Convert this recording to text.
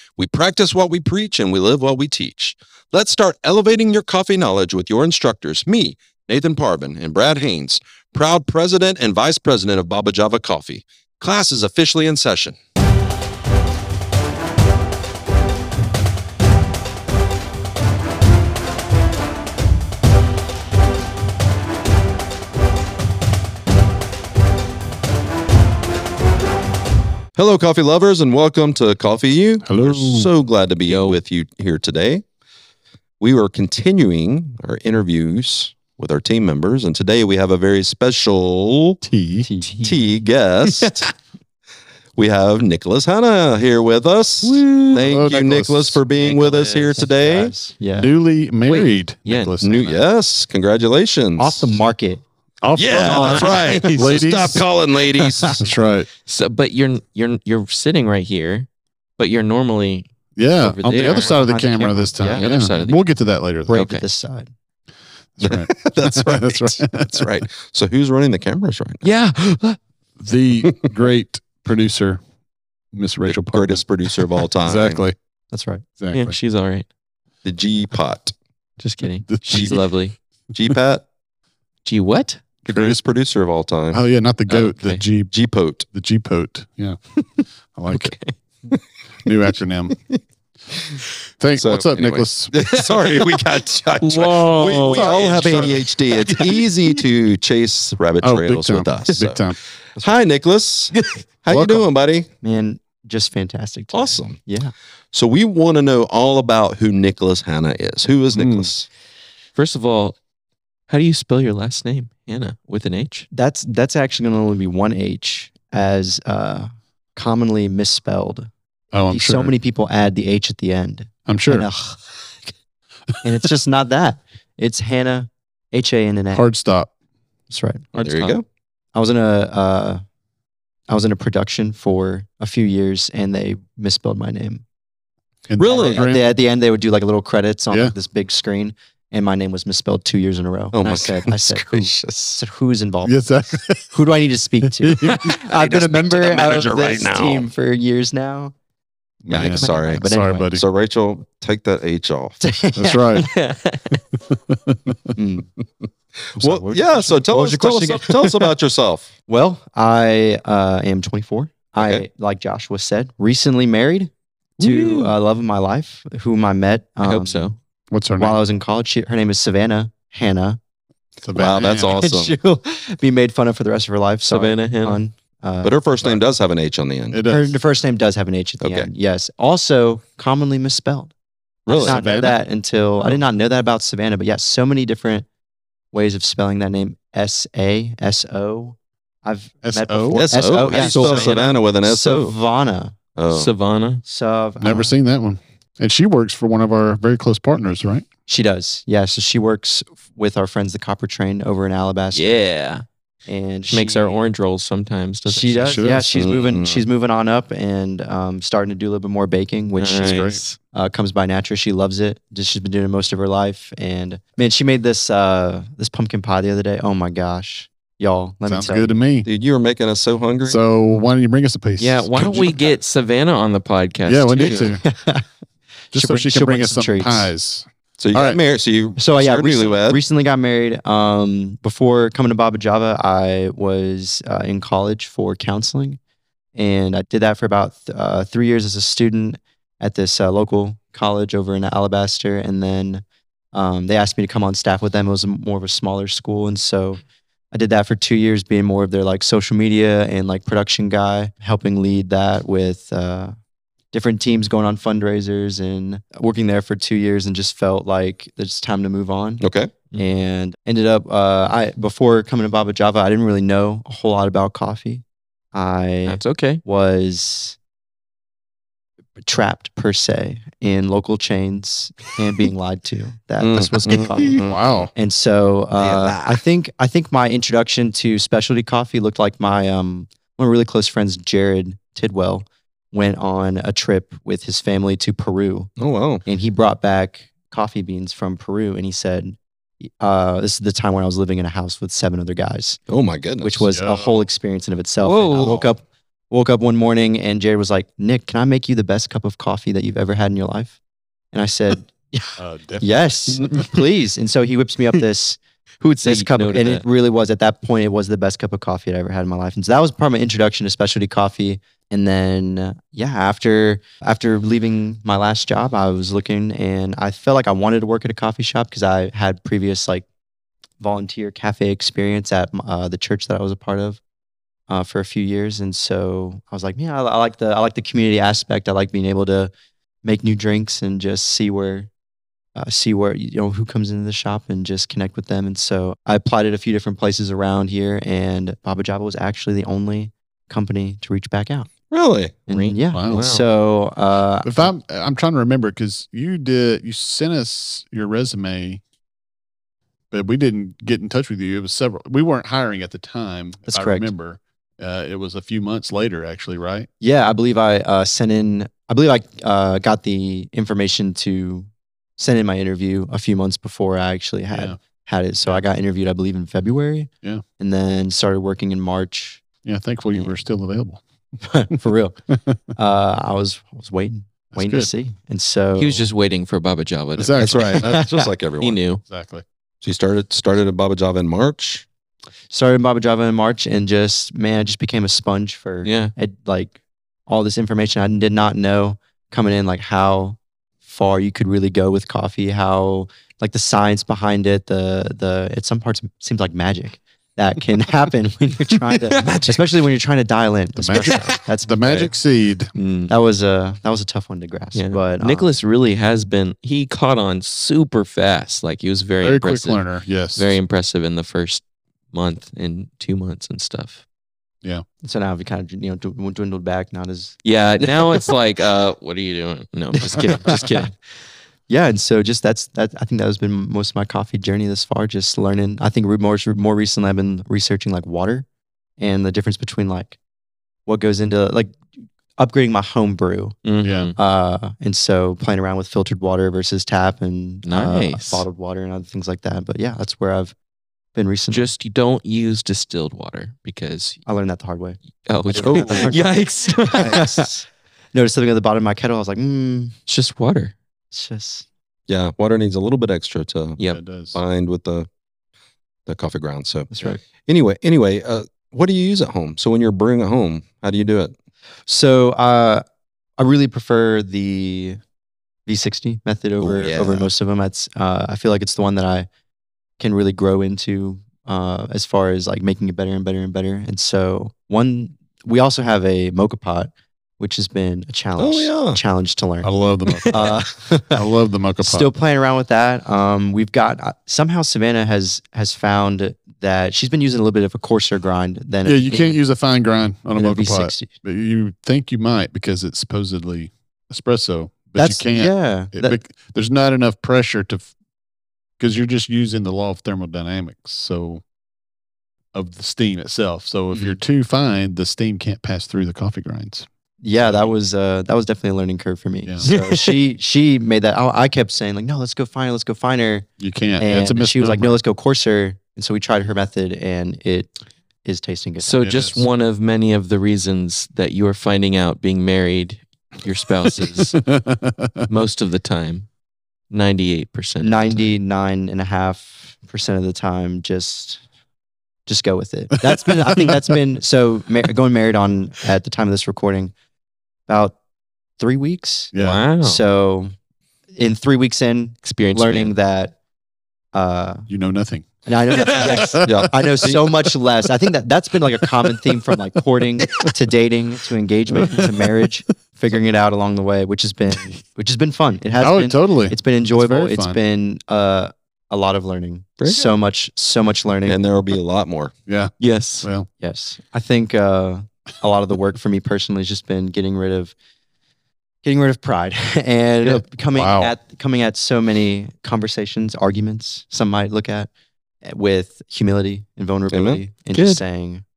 We practice what we preach and we live what we teach. Let's start elevating your coffee knowledge with your instructors, me, Nathan Parvin, and Brad Haynes, proud president and vice president of Baba Java Coffee. Class is officially in session. Hello, coffee lovers, and welcome to Coffee U. Hello. We're so glad to be with you here today. We are continuing our interviews with our team members, and today we have a very special T. tea guest. we have Nicholas Hanna here with us. Thank Hello, you, Nicholas. for being with us here Nicholas. today. Nice. Yeah. Newly married. yeah. Nicholas. New, yes, congratulations. Off the market. Off- Yeah, that's right. Nice. So Ladies. stop calling ladies. That's right. So but you're you're you're sitting right here, but you're normally Yeah. Over on the there. other side of the On the camera, camera. this time. Yeah, the other side of the- We'll get to that later. though. right Okay. to this side. That's right. That's right. That's right. That's right. So who's running the cameras right now? Yeah. The great producer, Miss Rachel Parker. Greatest producer of all time. Exactly. That's right. Exactly. Yeah, she's all right. The G Pot. Just kidding. The- She's lovely. G Pat, Gee, what? the greatest producer of all time. Oh yeah, not the goat, the Okay. G G Pote. the G pote. Yeah. I like Okay. it. New acronym. Thanks. So, What's up, anyway. Nicholas? Sorry, we got. Whoa. Oh, We, we all have Sure. ADHD. It's easy to chase rabbit Oh, big trails with time. us. Big so. time. Hi, Nicholas. How you Welcome. doing, buddy? Man, just fantastic. today. Awesome. Yeah. So we want to know all about who Nicholas Hanna is. Who is Hmm. Nicholas? First of all, how do you spell your last name? Hannah with an H? That's that's actually going to only be one H, as uh, commonly misspelled. Oh, I'm sure. So many people add the H at the end, I'm sure. and, ugh, and it's just not that. It's Hannah, H A N N A. Hard stop. That's right. Hard there you stop. go. I was in a uh, I was in a production for a few years, and they misspelled my name. And- Really? At the, at the end, they would do like little credits on Yeah. this big screen, and my name was misspelled two years in a row. Oh and my I said, I goodness said, who? I gracious. said, who's involved? Yes. that- Who do I need to speak to? I've need to been a speak to member the of manager right this now. team for years now. Yeah, Man. sorry. But Sorry, anyway. buddy. So Rachel, take that H off. That's right. Mm. sorry, Well, yeah. So tell What us, was your tell, us, question tell us about yourself. Well, I uh, am 24. Okay. I, like Joshua said, recently married to Woo. uh, love of my life, whom I met. I hope um, so. What's her While name? I was in college, she, her name is Savannah Hannah. Wow, that's Savannah. awesome. And she'll be made fun of for the rest of her life. So Savannah Hannah. Uh, But her first name does have an H on the end. It her, is. her first name does have an H at the Okay. end. Yes. Also, commonly misspelled. I Really? Oh. did not Savannah? know that until I did not know that about Savannah. But yeah, so many different ways of spelling that name. S A S O. I've met S.O.? before. S O. yeah. You spell Savannah with an S O. Savannah. Oh. Savannah. Sav. uh, Never seen that one. And she works for one of our very close partners, right? She does. Yeah. So she works f- with our friends, the Copper Train, over in Alabaster. Yeah. And She makes our orange rolls sometimes, doesn't She does. Sure. Yeah. She's moving. Mm. She's moving on up and um, starting to do a little bit more baking, which is Nice. great. uh, comes by natural. She loves it. Just- She's been doing it most of her life. And man, she made this uh, this pumpkin pie the other day. Oh my gosh, y'all! Let Sounds me tell good to me. Dude, you were making us so hungry. So why don't you bring us a piece? Yeah, why don't we get Savannah on the podcast? Yeah, we too? need to. you. Just She'll so bring- she she'll can bring bring us some some treats. pies. So you All got right. married. So you. so yeah, you're recent- newlywed. recently got married. Um, before coming to Baba Java, I was uh, in college for counseling, and I did that for about uh, three years as a student at this uh, local college over in Alabaster, and then um, they asked me to come on staff with them. It was a- more of a smaller school, and so I did that for two years, being more of their like social media and like production guy, helping lead that with. Uh, different teams going on fundraisers and working there for two years and just felt like it's time to move on okay. and ended up uh, I before coming to Baba Java, I didn't really know a whole lot about coffee. I That's okay. was trapped per se in local chains and being lied to that Mm, this was mm, good coffee. mm. Wow. And so uh, Yeah. I think I think my introduction to specialty coffee looked like my um, one of my really close friends Jared Tidwell went on a trip with his family to Peru Oh wow. and he brought back coffee beans from Peru and he said, uh, this is the time when I was living in a house with seven other guys, Oh my goodness. which was Yeah. a whole experience in of itself. Whoa. And I woke up woke up one morning and Jared was like, "Nick, can I make you the best cup of coffee that you've ever had in your life?" And I said, Uh, definitely. "Yes, please." And so he whips me up this Who would say this cup, and it really was at that point it was the best cup of coffee I'd ever had in my life. And so that was part of my introduction to specialty coffee. And then uh, yeah, after after leaving my last job, I was looking and I felt like I wanted to work at a coffee shop because I had previous like volunteer cafe experience at uh, the church that I was a part of. Uh, for a few years, and so I was like, "Yeah, I, I like the I like the community aspect. I like being able to make new drinks and just see where uh, see where you know who comes into the shop and just connect with them. And so I applied at a few different places around here, and Baba Java was actually the only company to reach back out. really And Right. yeah, Wow. Wow. so uh, If I'm, I'm trying to remember because you did, you sent us your resume, but we didn't get in touch with you. It was several. We weren't hiring at the time. if That's I correct. Remember, uh, it was a few months later, actually, right? yeah, I believe I uh, sent in. I believe I uh, got the information to send in my interview a few months before I actually had Yeah. had it. So I got interviewed, I believe, in February. Yeah. and then started working in March. Yeah. Thankfully, you were still available. for real, uh, I was I was waiting, That's waiting good. to see, and so He was just waiting for Baba Java. To, Exactly. That's right. That's just like everyone. he knew. Exactly. So you started started at Baba Java in March. started in Baba Java in March and just man, I just became a sponge for Yeah. ed- like all this information I did not know coming in, like how far you could really go with coffee, how like the science behind it, the the at some parts it seems like magic that can happen when you're trying to, especially when you're trying to dial in. The magic, That's the magic seed. Mm. That was a that was a tough one to grasp, Yeah. but um, Nicholas really has been. He caught on super fast. Like he was very, Very quick impressive. learner. Yes. Very impressive in the first month and two months and stuff. So now we kind of you know dwind- dwindled back, not as Yeah. Now it's like, uh, what are you doing? No, just kidding. Just kidding. yeah, and so just that's that. I think that has been most of my coffee journey this far. Just learning. I think re- more more recently, I've been researching like water and the difference between like what goes into like upgrading my home brew. Mhm. Yeah. Uh, and so playing around with filtered water versus tap and uh, Nice. bottled water and other things like that. But yeah, that's where I've been recently. Just you don't use distilled water because I learned that the hard way. oh, Oh. yikes! Noticed something at the bottom of my kettle. I was like, mm, it's just water. it's just Yeah, water needs a little bit extra to Yep. It does. bind with the the coffee ground. So that's Yeah. right. anyway, anyway, uh, what do you use at home? So when you're brewing at home, how do you do it? So uh, I really prefer the V60 method over yeah. over most of them. That's uh, I feel like it's the one that I can really grow into uh, as far as like making it better and better and better. And so one we also have a mocha pot, which has been a challenge Oh, yeah. challenge to learn. I love the mocha. Uh, I love the mocha pot. still playing around with that. Um, we've got uh, somehow Savannah has has found that she's been using a little bit of a coarser grind than yeah, you can't use a fine grind on a than mocha pot. V60. But you think you might because it's supposedly espresso, but That's you can't. yeah. It that- bec- there's not enough pressure to, because you're just using the law of thermodynamics. So, of the steam itself. So if Mm-hmm. you're too fine, the steam can't pass through the coffee grinds. yeah that was uh that was definitely a learning curve for me Yeah. so she she made that I, I kept saying like no let's go finer let's go finer You can't. and it's a she was like no misnomer. let's go coarser and so we tried her method and it is tasting good So It just is. one of many of the reasons that you are finding out being married, your spouse is most of the time, ninety-eight percent. 99 and a half percent of the time just just go with it that's been i think that's been so ma- going married on at the time of this recording about three weeks yeah. Wow. so in three weeks in experience learning that uh You know nothing. and i know yes, Yeah, I know so much less. I think that that's been like a common theme from like courting to dating to engagement to marriage, figuring it out along the way, which has been which has been fun. It has oh, been totally. it's been enjoyable. very it's fun. been uh, a lot of learning. Very good. so much so much learning. and there will be a lot more. yeah. Yes. Well, yes. I think uh, a lot of the work for me personally has just been getting rid of getting rid of pride and Good. coming Wow. at coming at so many conversations, arguments some might look at with humility and vulnerability and Good. just saying